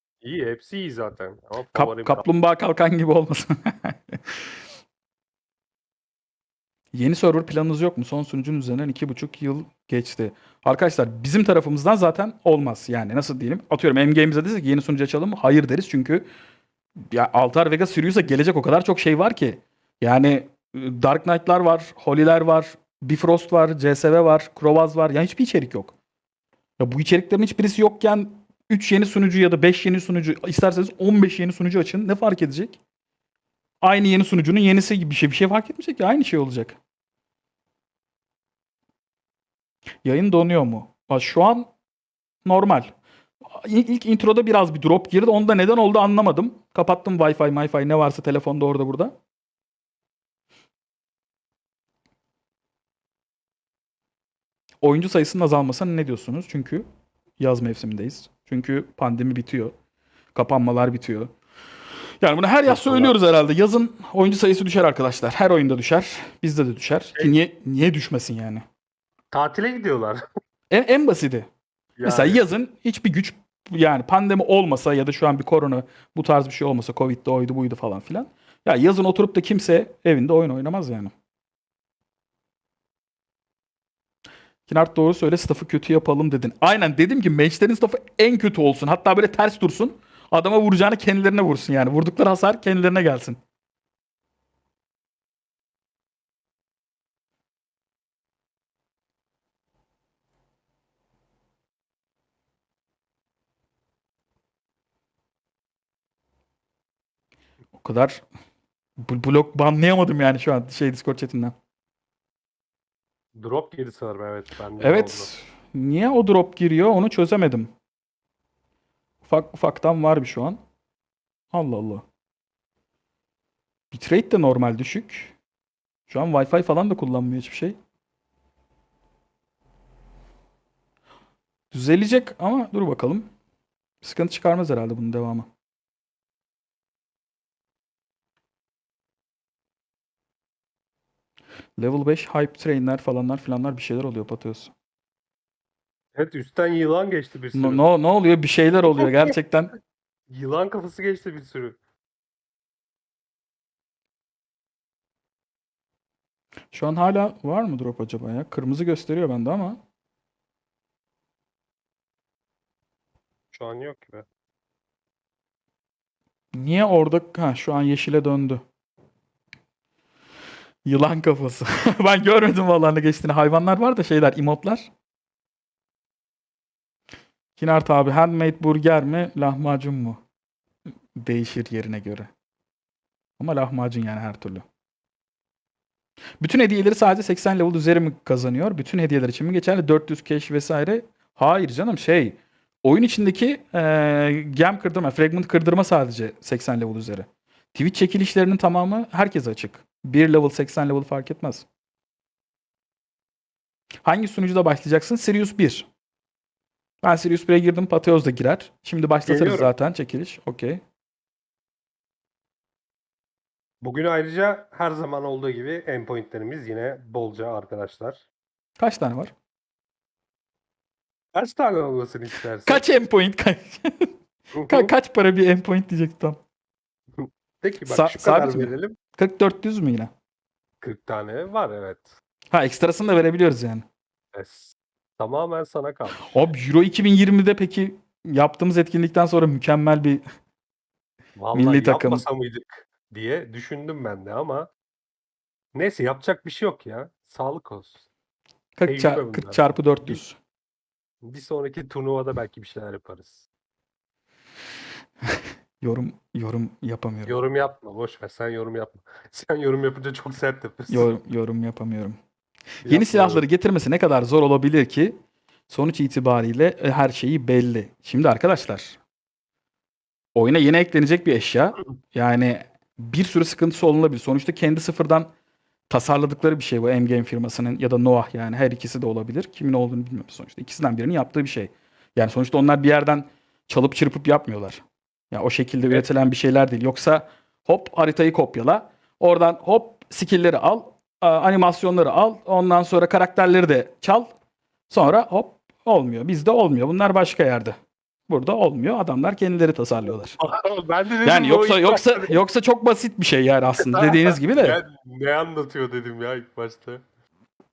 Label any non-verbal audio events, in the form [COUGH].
iyi. Hepsi iyi zaten. Ama Kap- favorim kaplumbağa kalkan gibi olmasın. [LAUGHS] Yeni server planınız yok mu? Son sunucunun üzerinden iki buçuk yıl geçti. Arkadaşlar bizim tarafımızdan zaten olmaz. Yani nasıl diyelim? Atıyorum M-Games'e desek ki yeni sunucu açalım mı? Hayır deriz çünkü ya Altar Vega sürüyorsa gelecek o kadar çok şey var ki. Yani e, Dark Knight'lar var, Holy'ler var, Bifrost var, CSV var, Krovaz var. Yani hiçbir içerik yok. Ya bu içeriklerin hiçbirisi yokken 3 yeni sunucu ya da 5 yeni sunucu isterseniz 15 yeni sunucu açın. Ne fark edecek? Aynı yeni sunucunun yenisi gibi bir şey bir şey fark etmeyecek ya aynı şey olacak. Yayın donuyor mu? Aa, Şu an normal. İlk, ilk introda biraz bir drop girdi. Onda neden oldu anlamadım. Kapattım Wi-Fi, Wi-Fi ne varsa telefonda orada burada. Oyuncu sayısının azalmasına ne diyorsunuz? Çünkü yaz mevsimindeyiz. Çünkü pandemi bitiyor. Kapanmalar bitiyor. Yani bunu her yaz söylüyoruz herhalde. Yazın oyuncu sayısı düşer arkadaşlar. Her oyunda düşer. Bizde de düşer. Ki Şey- niye niye düşmesin yani? Tatile gidiyorlar. En, en basiti. Mesela Yani. yazın hiçbir güç yani pandemi olmasa ya da şu an bir korona bu tarz bir şey olmasa Covid'de oydu buydu falan filan. Ya yazın oturup da kimse evinde oyun oynamaz yani. Kinart doğru söyle staff'ı kötü yapalım dedin. Aynen dedim ki matchlerin staff'ı en kötü olsun. Hatta böyle ters dursun. Adama vuracağını kendilerine vursun yani. Vurdukları hasar kendilerine gelsin. O kadar blok banlayamadım yani şu an şey Discord chatinden. Drop girdi sanırım evet. Ben de. Evet. Niye o drop giriyor onu çözemedim. Ufak ufaktan var bir şu an. Allah Allah. Bitrate de normal düşük. Şu an Wi-Fi falan da kullanmıyor hiçbir şey. Düzelecek ama dur bakalım. Sıkıntı çıkarmaz herhalde bunun devamı. Level 5 hype trainler falanlar filanlar bir şeyler oluyor Pateos. Evet üstten yılan geçti bir sürü. No, no, ne oluyor? Bir şeyler oluyor [LAUGHS] gerçekten. Yılan kafası geçti bir sürü. Şu an hala var mı drop acaba ya? Kırmızı gösteriyor bende ama. Şu an yok gibi. Niye orada? Ha şu an yeşile döndü. Yılan kafası. [LAUGHS] ben görmedim vallahi ne geçtiğini. Hayvanlar var da şeyler, imotlar. Kinart abi handmade burger mi, lahmacun mu? Değişir yerine göre. Ama lahmacun yani her türlü. Bütün hediyeleri sadece 80 level üzeri mi kazanıyor? Bütün hediyeler için mi geçerli? 400 cash vesaire. Hayır canım şey. Oyun içindeki eee gem kırdırma, fragment kırdırma sadece 80 level üzeri. Twitch çekilişlerinin tamamı herkese açık. 1 level 80 level fark etmez. Hangi sunucuda başlayacaksın? Sirius 1. Ben Sirius 1'e girdim. Pateos da girer. Şimdi başlatırız Geliyorum. zaten çekiliş. Okey. Bugün ayrıca her zaman olduğu gibi endpointlerimiz yine bolca arkadaşlar. Kaç tane var? Kaç tane olmasını istersin? Kaç endpoint? Kaç, ka- kaç para bir endpoint diyecektim tam. De ki bak Sa- şu kadar sabit mi? verelim. 40-400 mü yine? 40 tane var evet. Ha ekstrasını da verebiliyoruz yani. Es. Tamamen sana kalmış. Abi Euro 2020'de peki yaptığımız etkinlikten sonra mükemmel bir Vallahi milli takım. yapmasa mıydık diye düşündüm ben de ama neyse yapacak bir şey yok ya. Sağlık olsun. 40, Tecrübe çar- bunlar. 40 çarpı 400. Bir sonraki turnuvada belki bir şeyler yaparız. [LAUGHS] Yorum yorum yapamıyorum. Yorum yapma. Boş ver. Sen yorum yapma. [LAUGHS] Sen yorum yapınca çok sert yapıyorsun. Yorum, yorum yapamıyorum. Yapma Yeni silahları getirmesi ne kadar zor olabilir ki? Sonuç itibariyle e, her şeyi belli. Şimdi arkadaşlar oyuna yeni eklenecek bir eşya. [CLEARS THROAT] Yani bir sürü sıkıntısı olunabilir. Sonuçta kendi sıfırdan tasarladıkları bir şey bu M-Game firmasının ya da Noah yani her ikisi de olabilir. Kimin olduğunu bilmiyorum sonuçta. İkisinden birinin yaptığı bir şey. Yani sonuçta onlar bir yerden çalıp çırpıp yapmıyorlar. Ya o şekilde Evet. üretilen bir şeyler değil. Yoksa hop haritayı kopyala. Oradan hop skill'leri al. animasyonları al. Ondan sonra karakterleri de çal. Sonra hop olmuyor. Bizde olmuyor. Bunlar başka yerde. Burada olmuyor. Adamlar kendileri tasarlıyorlar. [LAUGHS] ben de dedim Yani yoksa yoksa başta- yoksa çok basit bir şey yani aslında dediğiniz gibi de. [LAUGHS] Ya ne anlatıyor dedim ya ilk başta.